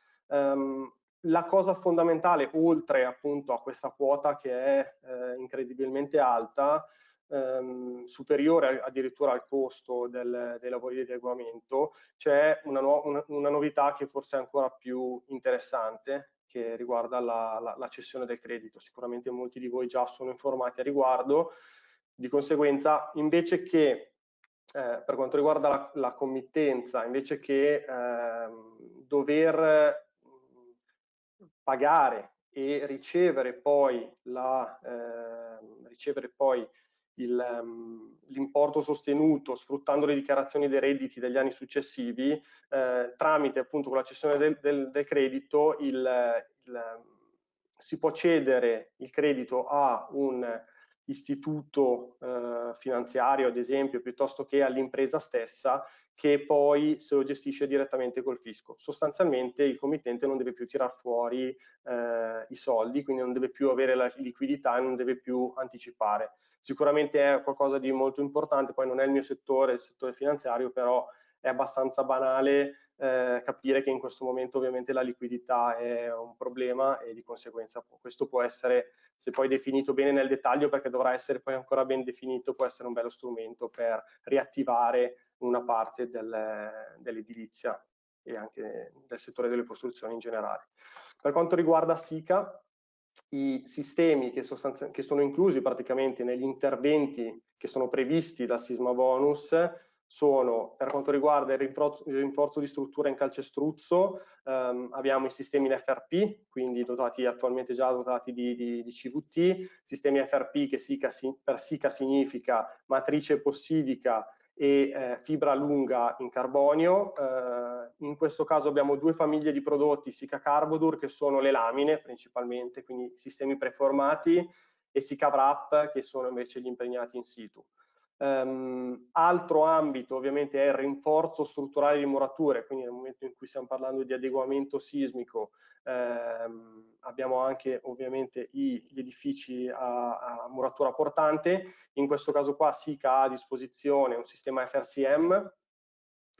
Um, la cosa fondamentale, oltre appunto a questa quota che è eh, incredibilmente alta, ehm, superiore addirittura al costo del, dei lavori di adeguamento, c'è una, no una, una, novità che forse è ancora più interessante che riguarda la, la, la cessione del credito. Sicuramente molti di voi già sono informati a riguardo, di conseguenza invece che eh, per quanto riguarda la, la committenza, invece che ehm, dover pagare e ricevere poi, la, eh, ricevere poi l'importo sostenuto sfruttando le dichiarazioni dei redditi degli anni successivi, eh, tramite appunto con la cessione del, del, del credito il, il, si può cedere il credito a un istituto eh, finanziario, ad esempio, piuttosto che all'impresa stessa, che poi se lo gestisce direttamente col fisco. Sostanzialmente il committente non deve più tirar fuori eh, i soldi, quindi non deve più avere la liquidità e non deve più anticipare. Sicuramente è qualcosa di molto importante, poi non è il mio settore, il settore finanziario, però è abbastanza banale eh, capire che in questo momento ovviamente la liquidità è un problema e di conseguenza questo può essere, se poi definito bene nel dettaglio, perché dovrà essere poi ancora ben definito, può essere un bello strumento per riattivare una parte del, dell'edilizia e anche del settore delle costruzioni in generale. Per quanto riguarda SICA, i sistemi che, che sono inclusi praticamente negli interventi che sono previsti dal Sisma Bonus sono per quanto riguarda il rinforzo, il rinforzo di struttura in calcestruzzo, ehm, abbiamo i sistemi in FRP, quindi dotati attualmente già dotati di, di, di CVT, sistemi FRP che SICA, per SICA significa matrice possidica e eh, fibra lunga in carbonio. Eh, in questo caso abbiamo due famiglie di prodotti Sica Carbodur che sono le lamine principalmente, quindi sistemi preformati, e Sica Wrap che sono invece gli impegnati in situ. Um, altro ambito ovviamente è il rinforzo strutturale di murature, quindi nel momento in cui stiamo parlando di adeguamento sismico ehm, abbiamo anche ovviamente i, gli edifici a, a, muratura portante, in questo caso qua SICA ha a disposizione un sistema FRCM